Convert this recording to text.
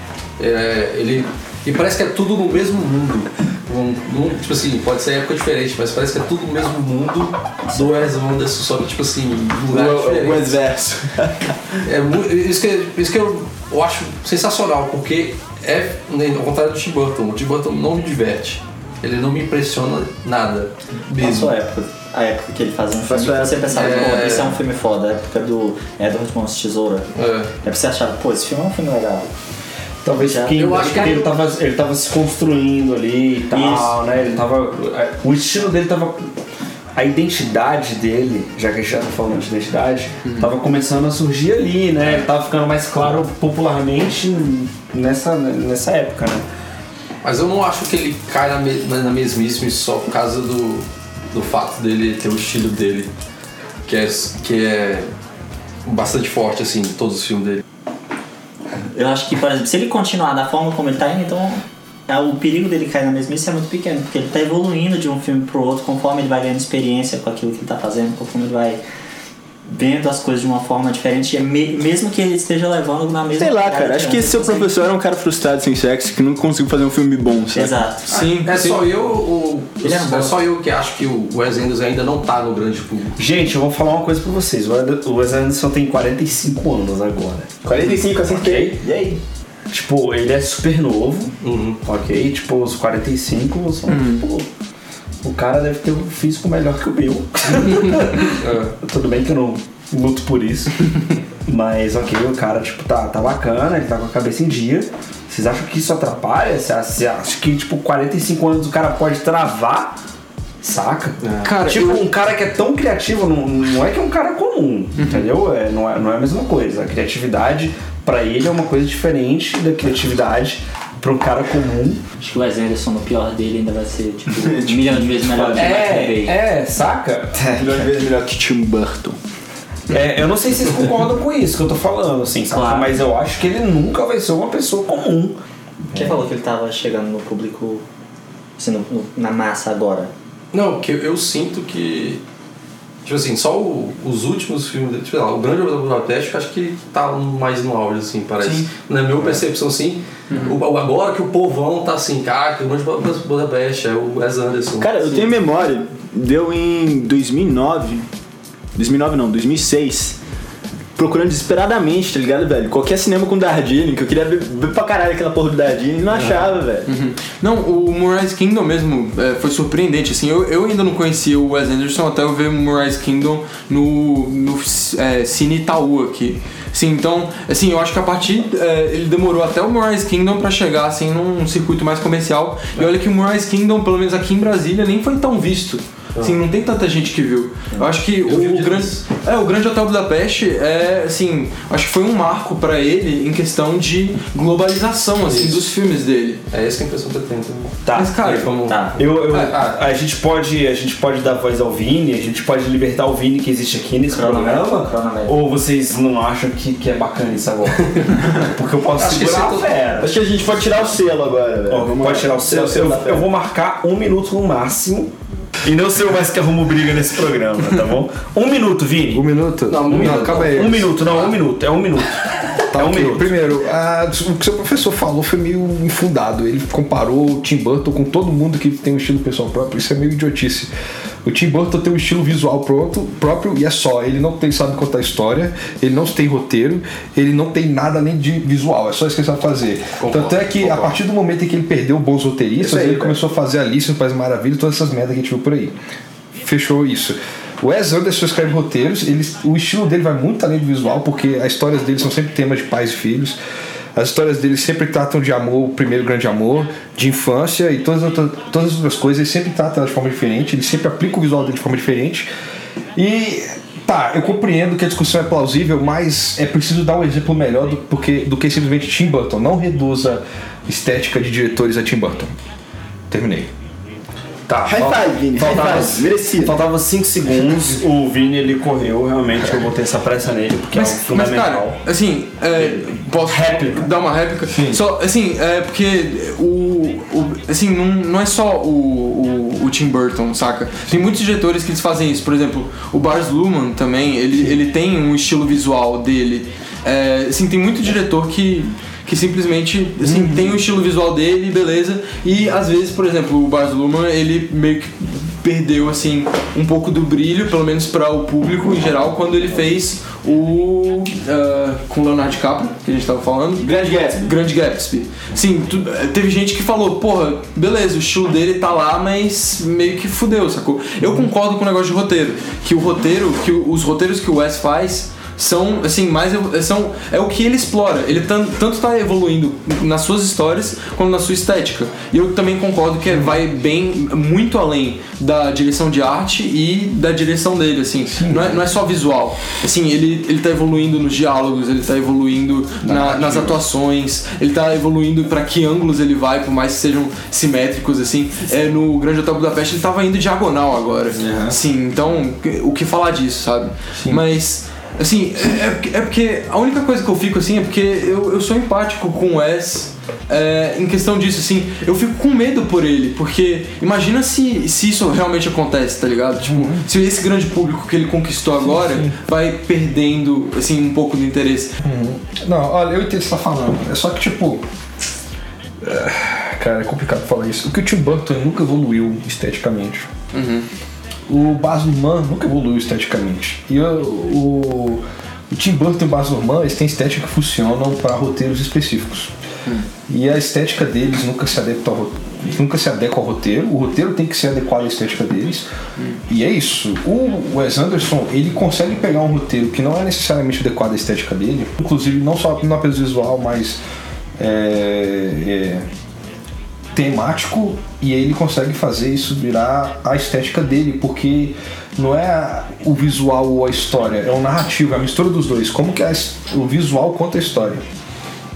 É, ele. E parece que é tudo no mesmo mundo. Um- num- tipo assim, pode ser época diferente, mas parece que é tudo no mesmo mundo do Wes Anderson, só que tipo assim, em lugares diferentes. é O exército. É mu- isso que, isso que eu, eu acho sensacional, porque é né, ao contrário do Tim Burton. O Tim Burton não me diverte. Ele não me impressiona nada. Mesmo. Passou a época, a época que ele fazia um filme Passou que a você época. pensava, pô, É. esse é um filme foda, a época do Edward Mãos de Tesoura. É. É pra você achar, pô, esse filme é um filme legal. Talvez Já. quem Eu acho que ele, ele- tava, ele tava se construindo ali e tal, Isso. né? Ele tava. é, O estilo dele tava. A identidade dele, já que a gente já tá falando de identidade, Uhum. tava começando a surgir ali, É. né? Ele tava ficando mais claro popularmente nessa, nessa época, né? Mas eu não acho que ele cai na, me- na na mesmíssima só por causa do, do fato dele ter o estilo dele, que é, que é bastante forte, assim, em todos os filmes dele. Eu acho que, por exemplo, se ele continuar da forma como ele tá indo, então é, o perigo dele cair na mesmice é muito pequeno, porque ele tá evoluindo de um filme pro outro conforme ele vai ganhando experiência com aquilo que ele tá fazendo, conforme ele vai vendo as coisas de uma forma diferente, e é me- mesmo que ele esteja levando na mesma Sei lá, pegada cara. de Acho que antes, esse seu assim. professor era um cara frustrado sem sexo que nunca conseguiu fazer um filme bom, saca? Exato. Sim, É sim. só eu ou. Ele é um é bom. só eu que acho que o Wes Anderson ainda não tá no grande público. Gente, eu vou falar uma coisa pra vocês. O Ed- o Wes Anderson tem 45 anos agora. 45, acertei. E aí? Uhum. Tipo, ele é super novo, ok? Tipo, os 45 são, tipo... O cara deve ter um físico melhor que o meu. Tudo bem que eu não luto por isso. Mas, ok, o cara, tipo, tá, tá bacana, ele tá com a cabeça em dia. Vocês acham que isso atrapalha? Você acha- Você acha que, tipo, 45 anos o cara pode travar? Saca? Cara, tipo, eu- Uhum. um cara que é tão criativo, não, não é que é um cara comum, entendeu? É, não, é, não é a mesma coisa. A criatividade, pra ele, é uma coisa diferente da criatividade pra um cara comum. Acho que o Wes Anderson, no pior dele, ainda vai ser, tipo, um milhão de vezes melhor do que o Michael Bay. é, saca? Melhor vezes melhor que Tim Burton. É, eu não sei se vocês concordam com isso que eu tô falando, assim, saca? Claro. Mas eu acho que ele nunca vai ser uma pessoa comum. Quem falou que ele tava chegando no público, assim, no- no- na massa agora? Não, porque eu sinto que. Tipo assim, só o- os últimos filmes dele, tipo, sei lá, o Grande Hotel Budapeste, eu acho que tá mais no auge, assim, parece. Na minha percepção, assim, o- o- agora que o povão tá assim, cara, que o Grande Hotel Budapeste é o Wes Anderson. Cara, eu assim? Sim. tenho memória. Deu em 2009. 2009 não, 2006. procurando desesperadamente, tá ligado, velho? Qualquer cinema com Dardini, que eu queria ver ver pra caralho aquela porra do Dardini e não achava, velho. Uhum. Não, o Moonrise Kingdom mesmo é, foi surpreendente, assim, eu, eu ainda não conhecia o Wes Anderson até eu ver o Moonrise Kingdom no, no é, Cine Itaú aqui. Sim, então, assim, eu acho que a partir. é, ele demorou até o Moonrise Kingdom pra chegar, assim, num circuito mais comercial. E olha que o Moonrise Kingdom, pelo menos aqui em Brasília, nem foi tão visto. Assim, não tem tanta gente que viu. Eu acho que o, grande, é, o Grande Hotel Budapeste é, assim, acho que foi um marco pra ele em questão de globalização, assim, dos filmes dele. É essa a impressão que eu tenho também. Tá. Mas, cara, é, vamos... Eu, eu- a gente pode, a gente pode dar voz ao Vini, a gente pode libertar o Vini que existe aqui nesse programa. Ou vocês não acham que, que é bacana isso agora? Porque eu posso Acho que segurar esse- a fera. acho que a gente pode tirar o selo agora, É, velho. É, Ó, Vamos pode lá. tirar um o selo. Tirar o selo da Eu, fera. eu vou marcar um minuto no máximo. E não sei mais que arrumo briga nesse programa, tá bom? Um minuto, Vini. Um minuto? Não, um Não, minuto. calma aí. Um minuto, não, um minuto. É um minuto. é um Tá Ok, minuto. Primeiro, a- o que seu professor falou foi meio infundado. Ele comparou o Tim Burton com todo mundo que tem um estilo pessoal próprio. Isso é meio idiotice. O Tim Burton tem um estilo visual pronto, próprio e é só. Ele não tem, sabe contar história, ele não tem roteiro, ele não tem nada além de visual. É só isso que ele sabe fazer. Tanto é que a partir do momento em que ele perdeu bons roteiristas, Isso aí, né? ele cara. começou a fazer Alice no País Maravilha e todas essas merdas que a gente viu por aí fechou isso. O Wes Anderson escreve roteiros, ele, o estilo dele vai muito além do visual, porque as histórias dele são sempre temas de pais e filhos. As histórias dele sempre tratam de amor, o primeiro grande amor, de infância e todas, as outras- todas as outras coisas, ele sempre trata elas de forma diferente, ele sempre aplica o visual dele de forma diferente. E tá, eu compreendo que a discussão é plausível, mas é preciso dar um exemplo melhor do, porque, do que simplesmente Tim Burton. Não reduza estética de diretores a Tim Burton. Terminei. Tá. High fal- five, Vini, high Faltava, five, merecido. faltava 5 segundos. O Vini ele correu, realmente. Eu botei essa pressa nele, porque é um Mas, fundamental. cara, assim, é, posso dar uma réplica? Só, assim, é porque o. o- assim, não, não é só o, o, o Tim Burton, saca? Tem muitos diretores que eles fazem isso. Por exemplo, o Bars Luhrmann também, ele, ele tem um estilo visual dele. É, assim, tem muito diretor que. Que simplesmente assim, tem o estilo visual dele, beleza. E às vezes, por exemplo, o Bars Luhrmann, ele meio que perdeu assim um pouco do brilho, pelo menos para o público em geral, quando ele fez o ah, com Leonardo DiCaprio, que a gente tava falando. Grande Gatsby. Grande Gatsby. Sim, tu- teve gente que falou, porra, beleza, o estilo dele tá lá, mas meio que fudeu, sacou? Eu concordo com o negócio de roteiro, que o roteiro, que o- os roteiros que o Wes faz são assim mais evo- são é o que ele explora ele tan- tanto está evoluindo nas suas histórias como na sua estética e eu também concordo que vai bem muito além da direção de arte e da direção dele assim não é, não é só visual assim ele ele está evoluindo nos diálogos ele está evoluindo na- nas atuações ele está evoluindo para que ângulos ele vai por mais que sejam simétricos assim é no Grande Hotel Budapeste ele estava indo diagonal agora sim então o que falar disso sabe mas Assim, é, é porque- é porque a única coisa que eu fico assim é porque eu, eu sou empático com o Wes é, em questão disso, assim. Eu fico com medo por ele, porque imagina se, se isso realmente acontece, tá ligado? Tipo, se esse grande público que ele conquistou agora vai perdendo, assim, um pouco do interesse. Não, olha, eu entendo o que você tá falando. É só que, tipo. é, Cara, é complicado falar isso. Porque o Tim Burton nunca evoluiu esteticamente. O Baz Luhrmann nunca evoluiu esteticamente. E o, o, o Tim Burton e o Baz Luhrmann, eles têm estética que funcionam para roteiros específicos. E a estética deles nunca se adequa ao roteiro. Nunca se adequa ao roteiro, o roteiro tem que ser adequado à estética deles. E é isso. O Wes Anderson, ele consegue pegar um roteiro que não é necessariamente adequado à estética dele, inclusive não só não apenas visual, mas é, é, temático, e ele consegue fazer isso virar a estética dele, porque não é a- o visual ou a história, é o narrativo, é a mistura dos dois. Como que é a his- o visual conta a história?